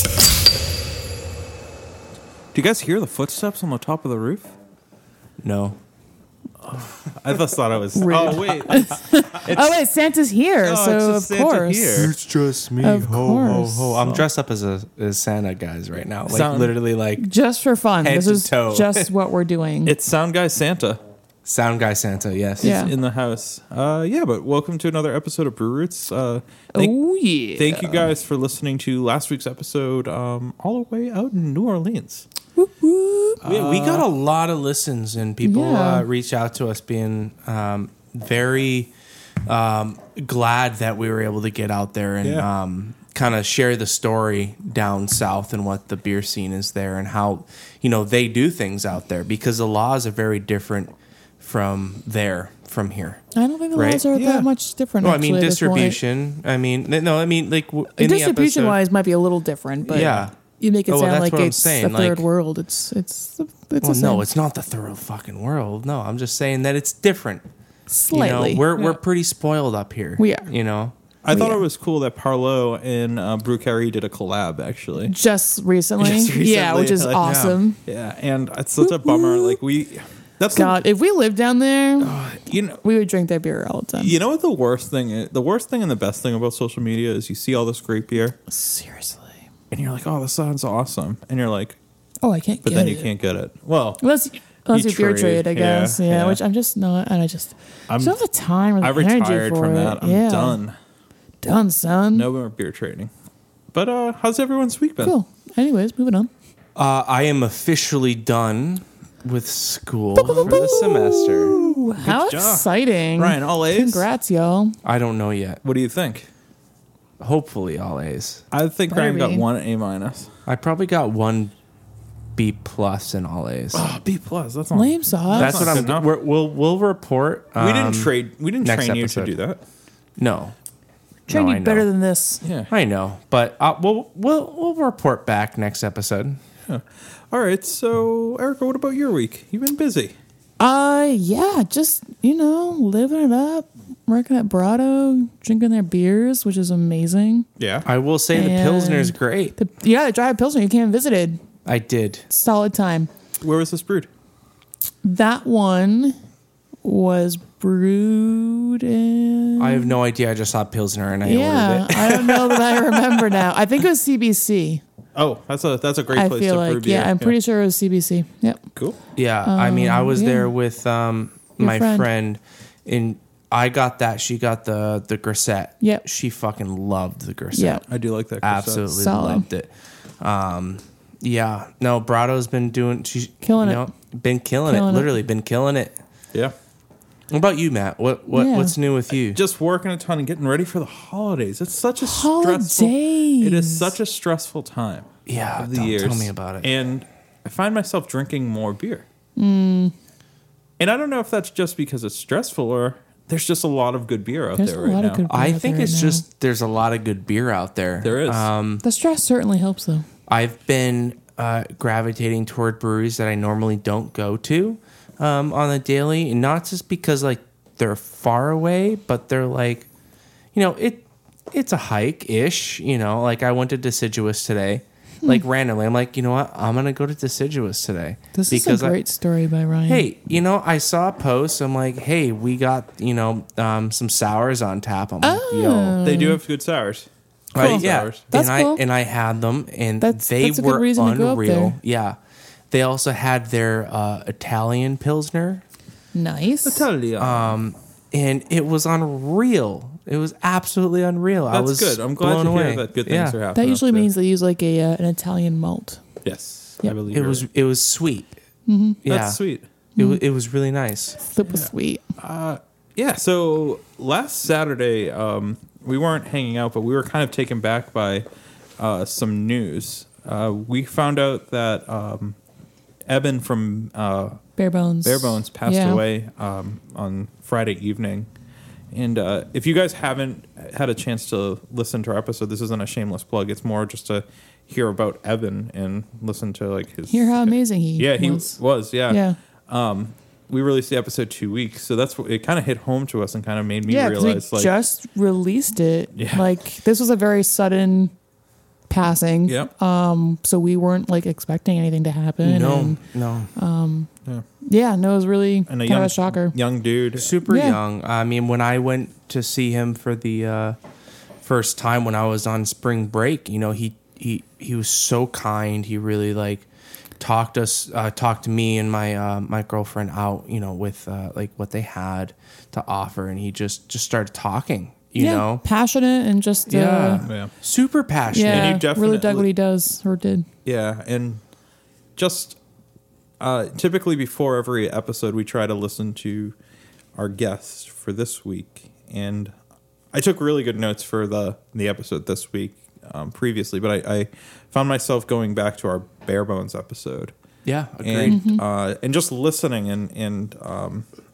Do you guys hear the footsteps on the top of the roof? No. I just thought I was. Rude. Oh wait, it's oh wait, Santa's here, No, so it's just of Santa course. here. just me. Of course. I'm dressed up as a as Santa guys right now. Like Sound- literally like Just for fun. Head this to is toe. just what we're doing. it's Sound Guy Santa sound guy Santa, yes. Yeah. in the house. Uh, yeah, but welcome to another episode of Brew Roots. Uh, thank, oh yeah. thank you guys for listening to last week's episode, um, all the way out in New Orleans. Oh, we, we got a lot of listens and people Yeah. uh, reach out to us being um, very um, glad that we were able to get out there and Yeah. um, kind of share the story down south and what the beer scene is there and how you know they do things out there because the laws are very different from there from here. I don't think the Right? laws are Yeah. that much different. Well, I mean actually, at this point. distribution. I mean, n- no, I mean like w- in the Distribution episode- wise might be a little different, but Yeah. you make it Oh, well, sound that's like what I'm it's saying, the third like- world. It's it's the- it's Well, the no, same. it's not the third world world. No, I'm just saying that it's different. slightly. You know, we're we're pretty spoiled up here. We are. You know. I thought yeah. it was cool that Parlo and uh, Brew Carey did a collab actually. just recently. Just yeah, recently, which is like, yeah. awesome. Yeah, and it's such a bummer. Like we, that's the- God, if we lived down there, you know. we would drink that beer all the time. You know what the worst thing is? The worst thing and the best thing about social media is you see all this great beer Seriously. and you're like, oh, this sounds awesome. And you're like, Oh, I can't but get then it. you can't get it. Well, Unless, unless you You beer trade, trade, I yeah, guess. Yeah, yeah. which I'm just not, and I just i I'm- don't have the time or the I energy retired for from it. that. I'm yeah. done. Done, son. No more beer trading. But uh, how's everyone's week been? Cool. Anyways, moving on. Uh, I am officially done with school for the semester. Ooh, how job. exciting! Ryan, all A's? Congrats, y'all. I don't know yet. What do you think? Hopefully, all A's. I think Better Ryan got be. one A minus. I probably got one B plus in all A's. Oh, B plus. That's not. Lame sauce. That's, not good what I'm. enough. We're, we'll we'll report. we didn't um, trade. We didn't next train you to episode. do that. No. Trying to No, I be know. better than this. Yeah. I know, but uh, we'll we'll we'll report back next episode. All right. So, Erica, what about your week? You've been busy. Uh, yeah, just you know, living it up, working at Brado, drinking their beers, which is amazing. Yeah. I will say the Pilsner's And- great. The, yeah, the dry pilsner you came and visited. I did. Solid time. Where was this brewed? That one was brewed in. I have no idea. I just saw Pilsner and I Mm. yeah, ordered it. I don't know that I remember now. I think it was CBC. Oh, that's a that's a great I place feel to brew like beer. yeah, I'm pretty sure it was CBC. Yep. cool. Yeah, I mean, I was Oh, yeah. there with um, Your my friend. friend. and I got that. She got the the grisette. Yep. she fucking loved the grisette. Yep. I do like that. Chris. absolutely Solid. loved it. Um, yeah, no, Brado's been doing. She's Killing you it. know, Been killing, Killing it. it. Literally been killing it. Yeah. What about you, Matt? What what Yeah. what's new with you? Just working a ton and getting ready for the holidays. It's such a stressful. It Holidays. is such a stressful time. Yeah, of the don't- years. tell me about it. And I find myself drinking more beer. Hmm. And I don't know if that's just because it's stressful or there's just a lot of good beer out There's there a right lot now. of good. beer I out think there it's now. just there's a lot of good beer out there. There is. Um, the stress certainly helps though. I've been uh, gravitating toward breweries that I normally don't go to um, on a daily, and not just because like they're far away, but they're like, you know, it it's a hike ish. You know, like I went to Deciduous today. Hmm. Like randomly, I'm like, you know what? I'm gonna go to Deciduous today This is a I- great story by Ryan. hey, you know, I saw a post. I'm like, hey, we got you know um, some sours on tap. I'm Oh, like, yo, they do have good sours. Right, Cool. yeah. Sours. That's and cool. I and I had them, and That's- they that's a good were reason to unreal. go up there. Yeah, they also had their uh, Italian pilsner, nice. Italian. Um, and it was unreal. It was absolutely unreal. I that's was good. I'm glad blown to hear away. that good things Yeah. are happening. that usually up there. means they use like a uh, an Italian malt. yes. Yeah. I believe It you're was right. it was sweet. Mm-hmm. Yeah, That's sweet. It was, it was really nice. That was sweet. Yeah. So last Saturday, um, we weren't hanging out, but we were kind of taken back by uh, some news. Uh, we found out that um, Eben from uh, Bare bones. Barebones passed Yeah. away um, on Friday evening, And uh, if you guys haven't had a chance to listen to our episode, this isn't a shameless plug. It's more just to hear about Evan and listen to like his Hear how amazing he yeah he was. was, yeah Yeah. um we released the episode two weeks so that's what it kind of hit home to us and kind of made me yeah, 'cause realize we like just released it. Yeah. Like this was a very sudden passing. Yep. Um, so we weren't like expecting anything to happen. No, and, no. yeah, no, it was really and kind a young of a shocker. young dude super Yeah. young. I mean, when I went to see him for the uh, first time when I was on spring break, you know, he he he was so kind. He really like talked us uh, talked me and my uh, my girlfriend out, you know, with uh, like what they had to offer, and he just just started talking, you yeah, know, passionate and just yeah, uh, Yeah. super passionate. yeah, And he really dug definitely- what he does or did. yeah and just uh typically before every episode we try to listen to our guests for this week and i took really good notes for the the episode this week um, previously but I, I found myself going back to our bare bones episode Yeah, agreed. and uh, and just listening and and um,